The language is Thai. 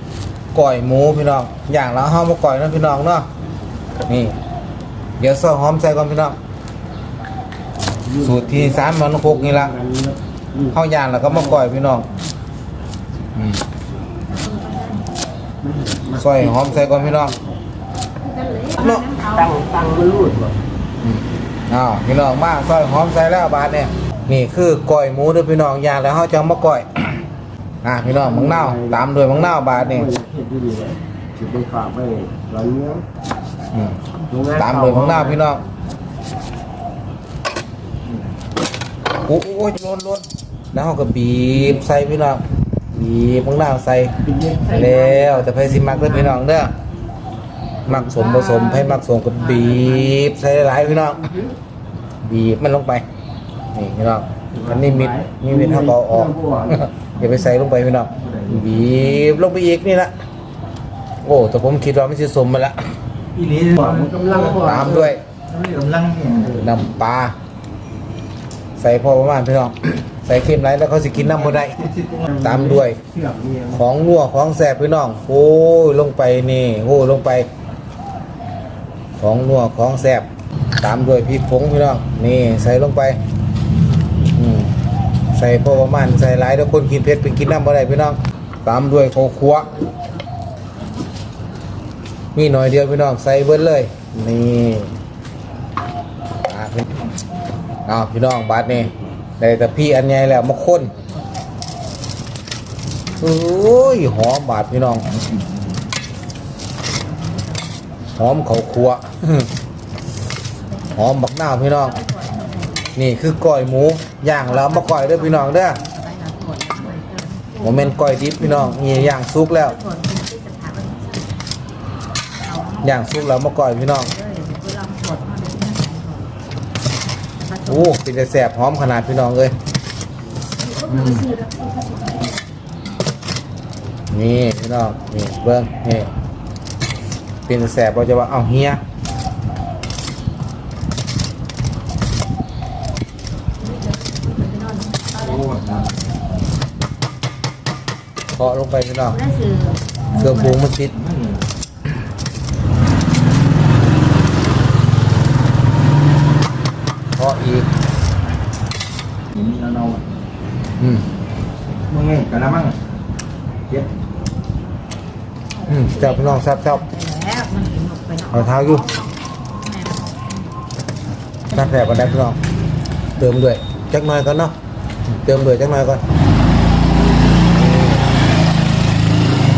ก่อยหมูพี่น้องอย่างละเฮามาก่อยนะพี่น้องเนาะนี่ เดี๋ยวซอสหอมใส่ก่อนพี่น้องสูตรที่สามมันหกนี่ละเฮาย่างแล้วก็มาก่อยพี่น้องอืมซอยหอมใส่ก่อนพี่น้องเนาะตังตังมันรูดบ่อ้าวพี่น้องมาซอยหอมใส่แล้วบาทเนี่ยนี่คือก้อยหมูด้วยพี่น้องย่างแล้วเฮาจะมาก้อย อ่าพี่น้องมังนาวตามด้วยมังนาวบาทนี่มันเฮ็ดดีเลยสิไปฝากไว้ร้านเนื้ออืมโรงงนตามด้วยมังนาวพี่น้องโอ้โอ้ยล้นล้นแล้วเฮาก็บีบใส่พี่น้องบีบมังนาวใส่ เป็นเย็นใส่แล้วแต่ไผสิมักเด้อพี่น้องเด้อมักสมผสมไผมักสมก็บีบใส่หลายๆพี่น้องบีบมันลงไปนี่พี่น้อง มันนี่มิดนี่มิดถ้าเบาออก อย่าไปใส่ลงไปพี่น้องบีบลงไปอีกนี่ละโอ้แต่ผมคิดว่าไม่ใช่สมมาละอีหลีมันกำลังบ่ตามด้วยกำลังเนี่ยน้ำปลาใส่พอประมาณพี่น้องใส่เค็มไรแล้วเขาสิกินน้ำบ่ได้ ตามด้วยเชือกเนี่ยของนัวของแสบพี่น้อง โอ้ยลงไปนี่โอ้ยลงไป ของนัวของแสบตามด้วยพริกผงพี่น้อง นี่ใส่ลงไป อืมใส่พอประมาณใส่หลายแล้วคนกินเผ็ดเป็นกินน้ำบ่ได้พี่น้องตามด้วยข้าวคั่วมีหน่อยเดียวพี่น้องใส่เบิดเลย นี่อาพี่เอาพี่น้องบาดนี่ได้แต่พี่อันใหญ่แล้วมาค้นโอ้ยหอมบาดพี่น้อง หอมเขาครัว หอมบักหน้าวพี่น้อง นี่คือก้อยหมูย่างแล้วมาก้อยเด้อพี่น้องเด้อโมเมนต์ก้อยดิบพี่น้องนี่ย่างสุกแล้วย่างสุกแล้วมาก้อยพี่น้องโอ้เป็นแต่แสบหอมขนาดพี่น้องเลยนี่พี่น้องนี่เบิ้งนี่เป็นแต่แสบเราจะว่าเอาเฮีย เคาะลงไปพี่น้องนั่นคือเครื่องปรุงมันติดเคาะอีกนี่เราเราอืมมึงไงกะละมังเจ็บอืมเจับพี่น้องซับซับแล้วมันถึงออกไปนอกเอาเท้าอยู่ซับแผลกันได้พี่น้อง เติมด้วยจักหน่อยก่อนเนาะ เติมด้วยจักหน่อยก่อน